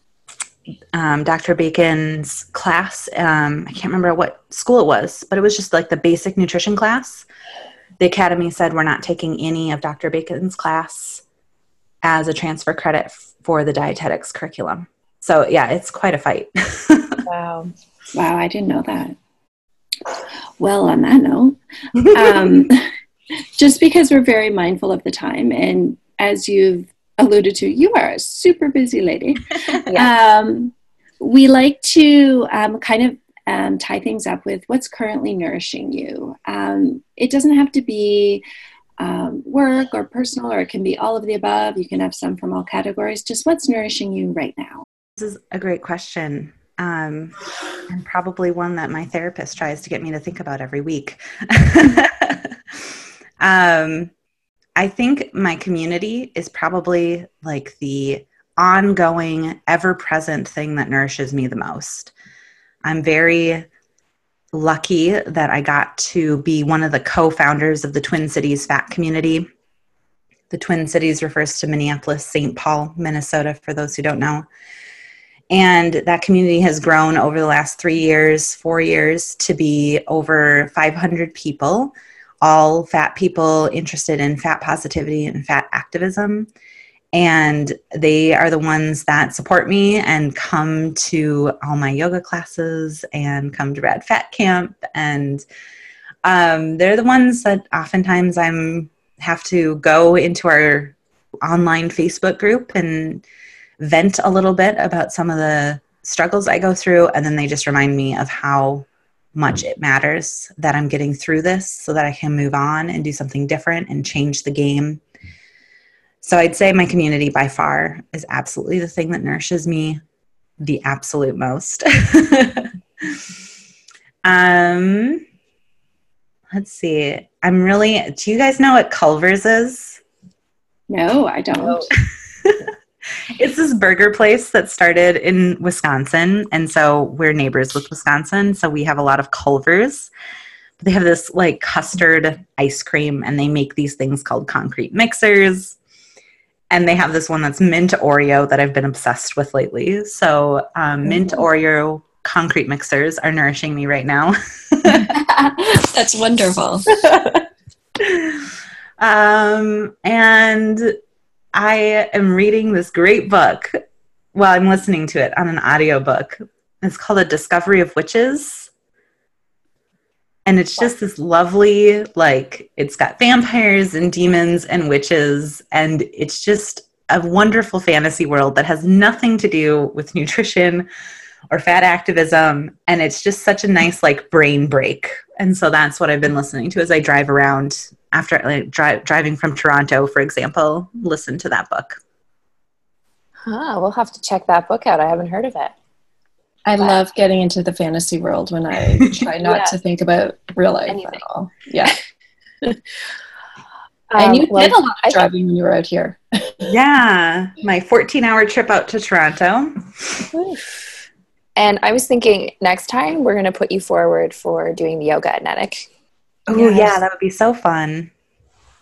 um, Dr. Bacon's class. Um, I can't remember what school it was, but it was just like the basic nutrition class. The academy said we're not taking any of Dr. Bacon's class as a transfer credit for the dietetics curriculum. So yeah, it's quite a fight. Wow. Wow, I didn't know that. Well, on that note, um, just because we're very mindful of the time, and as you've alluded to, you are a super busy lady. Yeah. um, we like to um, kind of um, tie things up with what's currently nourishing you. Um, it doesn't have to be um, work or personal, or it can be all of the above. You can have some from all categories. Just what's nourishing you right now. This is a great question. Um, and probably one that my therapist tries to get me to think about every week. um, I think my community is probably like the ongoing, ever present thing that nourishes me the most. I'm very lucky that I got to be one of the co founders of the Twin Cities Fat Community. The Twin Cities refers to Minneapolis, St. Paul, Minnesota, for those who don't know. And that community has grown over the last three years, four years to be over 500 people, all fat people interested in fat positivity and fat activism. And they are the ones that support me and come to all my yoga classes and come to Rad Fat Camp. And um, they're the ones that oftentimes I'm have to go into our online Facebook group and vent a little bit about some of the struggles I go through, and then they just remind me of how much it matters that I'm getting through this so that I can move on and do something different and change the game. So I'd say my community by far is absolutely the thing that nourishes me the absolute most. um let's see. I'm really do you guys know what Culver's is? No, I don't. it's this burger place that started in Wisconsin. And so we're neighbors with Wisconsin. So we have a lot of Culvers. They have this like custard ice cream and they make these things called concrete mixers. And they have this one that's mint Oreo that I've been obsessed with lately. So um, mint Oreo concrete mixers are nourishing me right now. That's wonderful. um, and I am reading this great book. Well, I'm listening to it on an audiobook. It's called A Discovery of Witches. And it's just this lovely, like, it's got vampires and demons and witches. And it's just a wonderful fantasy world that has nothing to do with nutrition or fat activism. And it's just such a nice, like, brain break. And so that's what I've been listening to as I drive around after like, dri- driving from Toronto, for example, listen to that book. Huh, we'll have to check that book out. I haven't heard of it. I love getting into the fantasy world when I try not Yeah. to think about real life Anything. at all. Yeah. Um, and you well, did a lot of driving when you were out here. Yeah, my 14 hour trip out to Toronto. And I was thinking next time we're going to put you forward for doing the yoga at NEDIC Oh, Yes. yeah, that would be so fun.